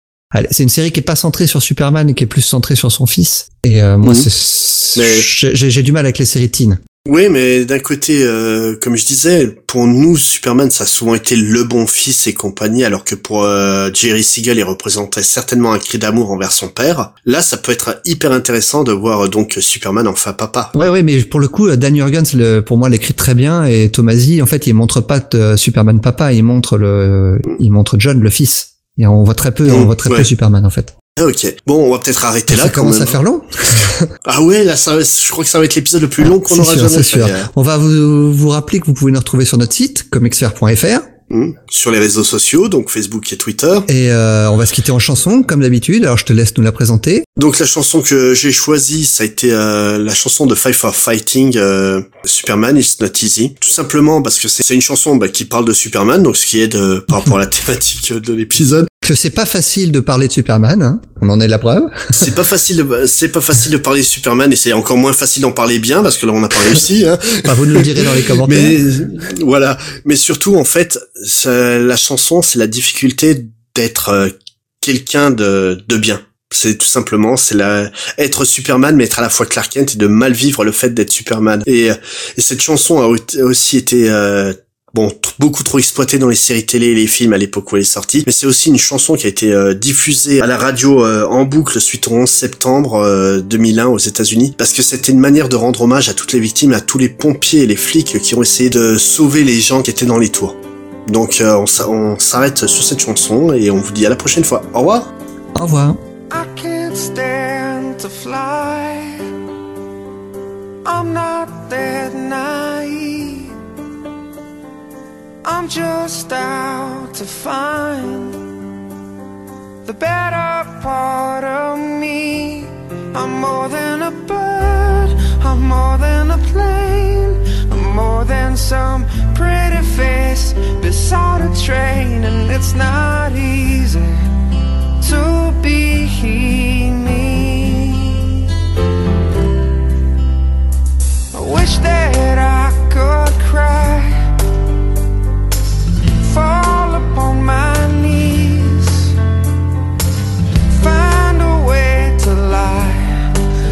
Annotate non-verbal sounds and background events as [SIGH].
C'est une série qui est pas centrée sur Superman et qui est plus centrée sur son fils. Et euh, moi, Mhm. Mais- j'ai du mal avec les séries teen. Oui, mais d'un côté, euh, comme je disais, pour nous, Superman, ça a souvent été le bon fils et compagnie, alors que pour euh, Jerry Siegel, il représentait certainement un cri d'amour envers son père. Là, ça peut être hyper intéressant de voir euh, donc Superman enfin papa. Ouais, ouais, mais pour le coup, euh, Dan Jurgens, le, pour moi, l'écrit très bien et Tomasi, en fait, il montre pas Superman papa, il montre le, il montre John le fils. Et on voit très peu, on Mhm, voit très ouais. peu Superman en fait. Ah, ok. Bon, on va peut-être arrêter là ça commence même. à faire long. [LAUGHS] Ah ouais, là, ça, va- je crois que ça va être l'épisode le plus long qu'on aura sûr, jamais c'est fait. sûr. euh, On va vous, vous rappeler que vous pouvez nous retrouver sur notre site, comexfer.fr. hmm, sur les réseaux sociaux, donc Facebook et Twitter. Et euh, on va se quitter en chanson, comme d'habitude. Alors je te laisse nous la présenter. Donc la chanson que j'ai choisie, ça a été euh, la chanson de Five for Fighting, euh, Superman It's Not Easy. Tout simplement parce que c'est une chanson bah, qui parle de Superman, donc ce qui aide euh, par rapport à la [LAUGHS] thématique de l'épisode. Que c'est pas facile de parler de Superman, hein. on en est la preuve. [LAUGHS] C'est pas facile, de, c'est pas facile de parler de Superman et c'est encore moins facile d'en parler bien parce que là on n'a pas réussi. Hein. Enfin, vous nous le direz dans les commentaires. Mais voilà. Mais surtout en fait, la chanson, c'est la difficulté d'être euh, quelqu'un de, de bien. C'est tout simplement, c'est la être Superman, mais être à la fois Clark Kent et de mal vivre le fait d'être Superman. Et, euh, et cette chanson a au- aussi été euh, bon beaucoup trop exploitée dans les séries télé et les films à l'époque où elle est sortie. Mais c'est aussi une chanson qui a été euh, diffusée à la radio euh, en boucle suite au 11 septembre euh, 2001 aux États-Unis, parce que c'était une manière de rendre hommage à toutes les victimes, à tous les pompiers et les flics qui ont essayé de sauver les gens qui étaient dans les tours. Donc euh, on on s'arrête sur cette chanson et on vous dit à la prochaine fois. Au revoir. Au revoir. I can't stand to fly. I'm not that naive. I'm just out to find the better part of me. I'm more than a bird, I'm more than a plane, more than some pretty face beside a train, and it's not easy to be me. I wish that I could cry,